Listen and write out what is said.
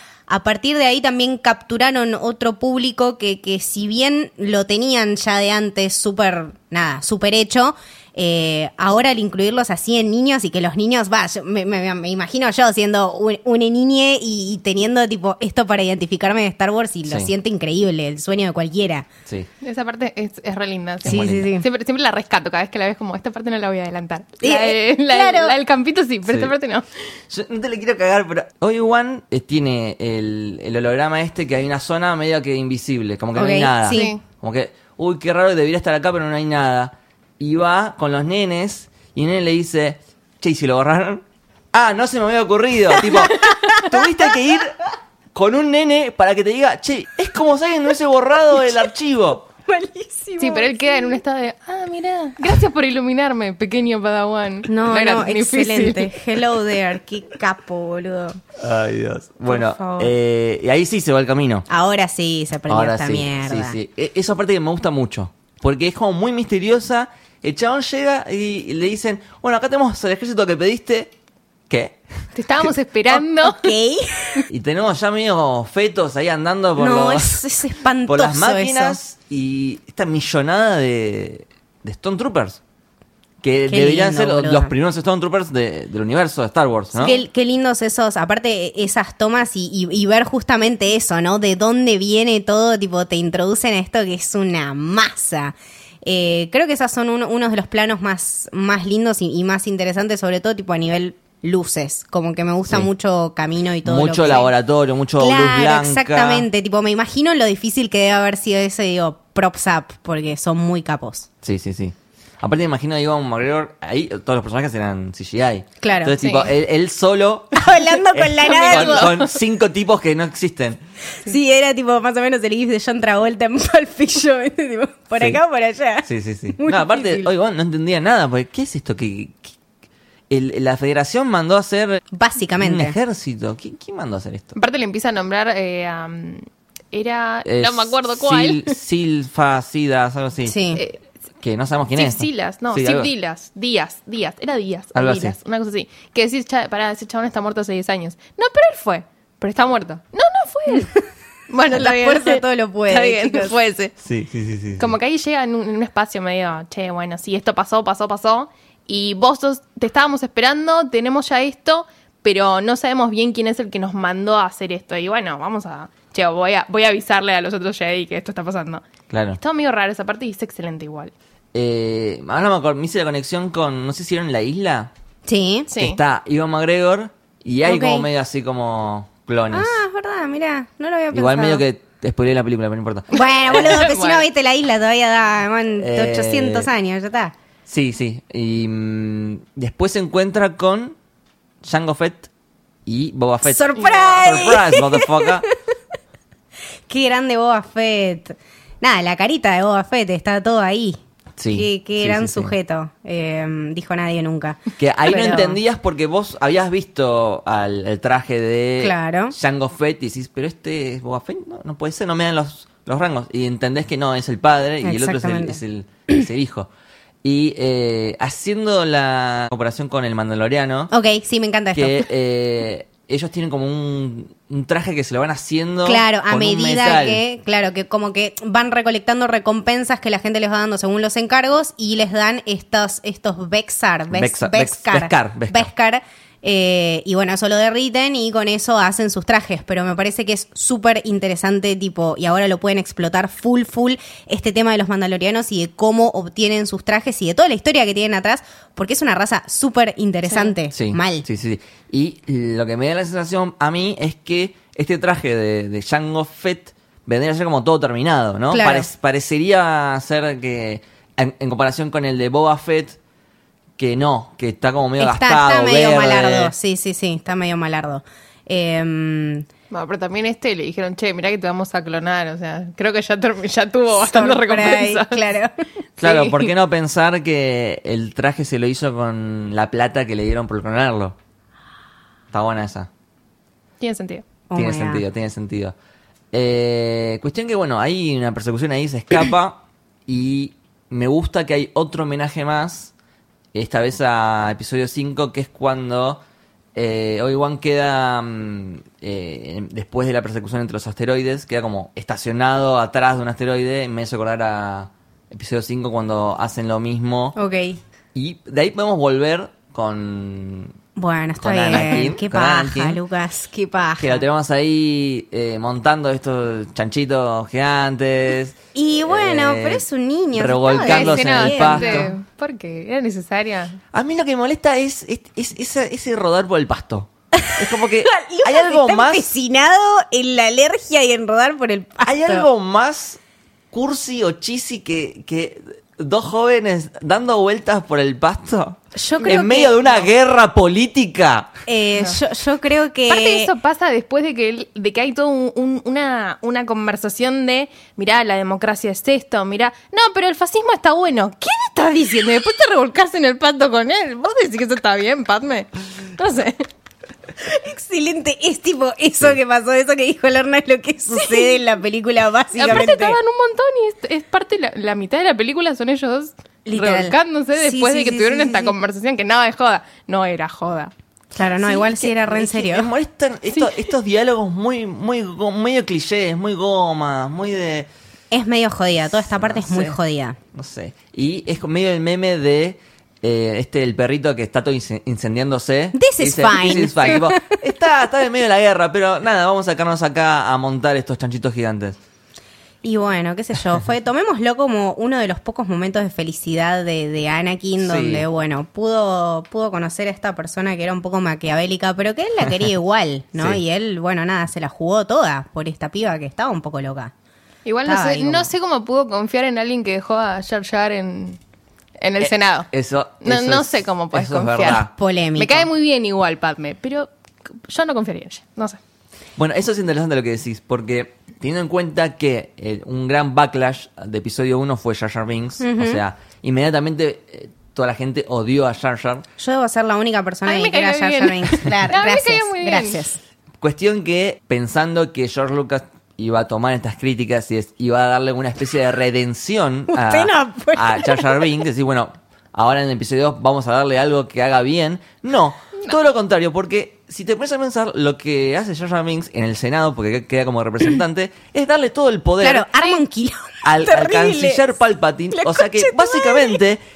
a partir de ahí también capturaron otro público que, que si bien lo tenían ya de antes súper, nada, súper hecho, eh, ahora al incluirlos así en niños y que los niños, va, yo me, me- me imagino yo siendo un- una niñe y, y teniendo tipo esto para identificarme de Star Wars y lo Sí. siento increíble, el sueño de cualquiera. Sí. Esa parte es, es re linda. Sí, Sí, muy sí, linda. sí. Siempre, siempre la rescato, cada vez que la ves como, esta parte no la voy a adelantar. Sí, La, de- eh, la de- claro. la del campito sí, pero Sí. esta parte no. Yo no te le quiero cagar, pero Obi-Wan eh, tiene el, el holograma este que hay una zona medio que invisible, como que no hay Ok, nada. sí. Como que, uy, qué raro, debería estar acá, pero no hay nada. Y va con los nenes y el nene le dice, che, ¿y si lo borraron? Ah, no se me había ocurrido. tipo, tuviste que ir con un nene para que te diga, che, es como si alguien no hubiese borrado el archivo. Malísimo. Sí, pero él queda en un estado de, ah, mira, gracias por iluminarme, pequeño padawan. No, era no, tan difícil. excelente. Hello there, qué capo, boludo. Ay, Dios. Bueno, favor. eh, y ahí sí se va el camino. Ahora sí se aprendió Ahora esta sí, mierda. sí, sí. E- Esa parte que me gusta mucho. Porque es como muy misteriosa. El chabón llega y le dicen, bueno, acá tenemos el ejército que pediste. ¿Qué? Te estábamos esperando. Ok. Y tenemos ya medio fetos ahí andando por, No, los- es, es espantoso. por las eso. máquinas. Y esta millonada de, de Stone Troopers. Que Qué deberían lindo, ser boluda. los primeros Stone Troopers de- del universo de Star Wars, ¿no? Qué, qué lindos esos, aparte esas tomas y, y- y ver justamente eso, ¿no? De dónde viene todo, tipo, te introducen a esto que es una masa. Eh, creo que esos son uno- unos de los planos más, más lindos y, y más interesantes, sobre todo tipo a nivel luces, como que me gusta Sí. mucho camino y todo. lo mucho que- laboratorio, mucho luz blanca. exactamente. Tipo, me imagino lo difícil que debe haber sido ese, digo, props up, porque son muy capos. Sí, sí, sí. Aparte me imagino a Iwan McGregor, ahí todos los personajes eran CGI. Claro, Entonces, sí. tipo, él, él solo... Hablando con la nada, con- tipo- con cinco tipos que no existen. Sí, era tipo más o menos el gif de John Travolta en Pulp Fiction, ¿viste? tipo, por Sí. acá o por allá. Sí, sí, sí. Muy no, aparte, difícil. Obi-Wan no entendía nada, porque ¿qué es esto? que la federación mandó a hacer un Básicamente. ejército. ¿Qui- ¿Quién mandó a hacer esto? Aparte le empieza a nombrar eh, a, um, era, Eh, no me acuerdo cuál. Sil- Silfa, Sidas, algo así. Sí. Eh, Que no sabemos quién es. Sipsilas, no, Sí, algo- Sipdilas, Díaz, Díaz, era Díaz, o Algo así. Dilas, una cosa así. Que decís, "Cha- pará, ese chabón está muerto hace 10 años. No, pero él fue, pero está muerto. No, no fue él. bueno, La está bien. fuerza todo lo puede, Está bien, chicos. fue ese. Sí, sí, sí, sí. sí. Como que ahí llega en un, en un espacio medio, che, bueno, sí, esto pasó, pasó, pasó. Y vos sos- te estábamos esperando, tenemos ya esto, pero no sabemos bien quién es el que nos mandó a hacer esto. Y bueno, vamos a, che, voy a, voy a avisarle a los otros Jedi que esto está pasando. Claro. Está medio raro esa parte y es excelente igual. Eh, ahora me, acuerdo, me hice la conexión con, no sé si era en la isla, Sí. Sí. que está Ivan McGregor y hay Ok. como medio así como clones. Ah, es verdad, mirá, no lo había pensado. Igual medio que te spoileé la película, pero no importa. Bueno, boludo, que si Bueno. no viste la isla todavía da, man, Eh. 800 años, ya está. Sí, sí. Y mm, después se encuentra con Jango Fett y Boba Fett. Surprise. Surprise, motherfucker. Qué grande Boba Fett. Nada, la carita de Boba Fett está todo ahí. Sí, Qué, qué sí, gran sí, sí. sujeto. Eh, dijo nadie nunca. Que ahí Pero- no entendías porque vos habías visto al el traje de Claro. Jango Fett y decís, pero este es Boba Fett, no, no puede ser, no me dan los, los rangos. Y entendés que no, es el padre y el otro es el, Exactamente. es el- es el hijo. Y eh, haciendo la comparación con el Mandaloriano, Ok, sí, me encanta Oh, esto. que eh, ellos tienen como un, un traje que se lo van haciendo Claro, a con un medida metal. que, claro, que como que van recolectando recompensas que la gente les va dando según los encargos y les dan estos, estos Bexar, Bex- Vexa- Vex- Bexcar, Vescar, Vescar. Vescar, Eh, y bueno, eso lo derriten y con eso hacen sus trajes. Pero me parece que es súper interesante, tipo, y ahora lo pueden explotar full, full, este tema de los mandalorianos y de cómo obtienen sus trajes y de toda la historia que tienen atrás, porque es una raza súper interesante. Sí, Mal. Sí, sí, sí. Y lo que me da la sensación a mí es que este traje de, de Jango Fett vendría a ser como todo terminado, ¿no? Claro. Parec- parecería ser que, en, en comparación con el de Boba Fett, que no, que está como medio Está, gastado. está medio verde. malardo. Sí, sí, sí, está medio malardo. Em, Bueno, pero también este le dijeron, che, mirá que te vamos a clonar. O sea, creo que ya, term- ya tuvo bastante Surprise, recompensa. Claro. Claro, Sí. ¿por qué no pensar que el traje se lo hizo con la plata que le dieron por clonarlo? Está buena esa. Tiene sentido. Oh tiene my God. sentido, tiene sentido. Eh, cuestión que, bueno, hay una persecución ahí, se escapa. y me gusta que hay otro homenaje más. Esta vez a episodio 5, que es cuando eh, Obi-Wan queda. mm, eh, después de la persecución entre los asteroides, queda como estacionado atrás de un asteroide. Me hizo acordar a episodio 5 cuando hacen lo mismo. Ok. Y de ahí podemos volver con Bueno, está Con bien. Anakin, qué con paja, Anakin. Lucas, qué paja. Que lo tenemos ahí eh, montando estos chanchitos gigantes. Eh, Y bueno, pero es un niño, La Revolcándose en escena el bastante- pasto. ¿Por qué? ¿Era necesaria? A mí lo que me molesta es, es- es- ese- ese rodar por el pasto. Es como que Lucas hay algo está más. empecinado en la alergia y en rodar por el pasto. Hay algo más cursi o chisi que, que dos jóvenes dando vueltas por el pasto. Yo creo que- en medio de una guerra política. Eh, yo, yo creo que... Aparte eso pasa después de que, el- de que hay toda una, una conversación de, mirá, la democracia es esto, mirá, no, pero el fascismo está bueno. ¿Qué le estás diciendo? Y Después te revolcás en el pato con él. ¿Vos decís que eso está bien, Padme? No sé. Excelente, es tipo eso que pasó, eso que dijo Lorna es lo que sucede en la película Aparte básicamente. tardan un montón y es, es parte, la, la mitad de la película son ellos dos Literal. revolcándose Sí, después sí, de que sí, tuvieron sí, sí, esta sí. conversación que nada de joda. No era joda. Claro, no, igual sí era re en Es que Me serio. molestan esto- estos diálogos muy, muy, go- medio clichés, muy gomas, muy de. Es medio jodida, toda esta parte No es muy sé. jodida. No sé. Y es medio el meme de eh, este el perrito que está todo ince- incendiándose. This is fine. This is fine. Tipo, está, está en medio de la guerra, pero nada, vamos a sacarnos acá a montar estos chanchitos gigantes. Y bueno, qué sé yo, fue, tomémoslo como uno de los pocos momentos de felicidad de, de Anakin, Sí. donde, bueno, pudo, pudo conocer a esta persona que era un poco maquiavélica, pero que él la quería igual, ¿no? Sí. Y él, bueno, nada, se la jugó toda por esta piba que estaba un poco loca. Igual no Estaba sé, ahí como- no sé cómo pudo confiar en alguien que dejó a Jar Jar en, en el Eh, Senado. eso- No, eso no es- sé cómo puedes eso es confiar. verdad. Polémico. Me cae muy bien igual, Padme, pero yo no confiaría en ella. No sé. Bueno, eso es interesante lo que decís, porque teniendo en cuenta que eh, un gran backlash de episodio 1 fue Jar Jar Binks, o sea, inmediatamente eh, toda la gente odió a Jar Jar. Yo debo ser la única persona A que mí me quiera a cayó Jar Jar bien. Binks. Claro, A mí me gracias, cayó muy bien. gracias. Cuestión que pensando que George Lucas iba a tomar estas críticas y es- iba a darle una especie de redención Usted a, no puede. a Jar Jar Binks, decir, bueno, ahora en el episodio 2 vamos a darle algo que haga bien. No, todo lo contrario, porque si te pones a pensar, lo que hace Jar Jar Binks en el Senado, porque queda como representante, es darle todo el poder Claro, arma un kilo. al, al Terrible. canciller Palpatine. La o sea que concha de tu básicamente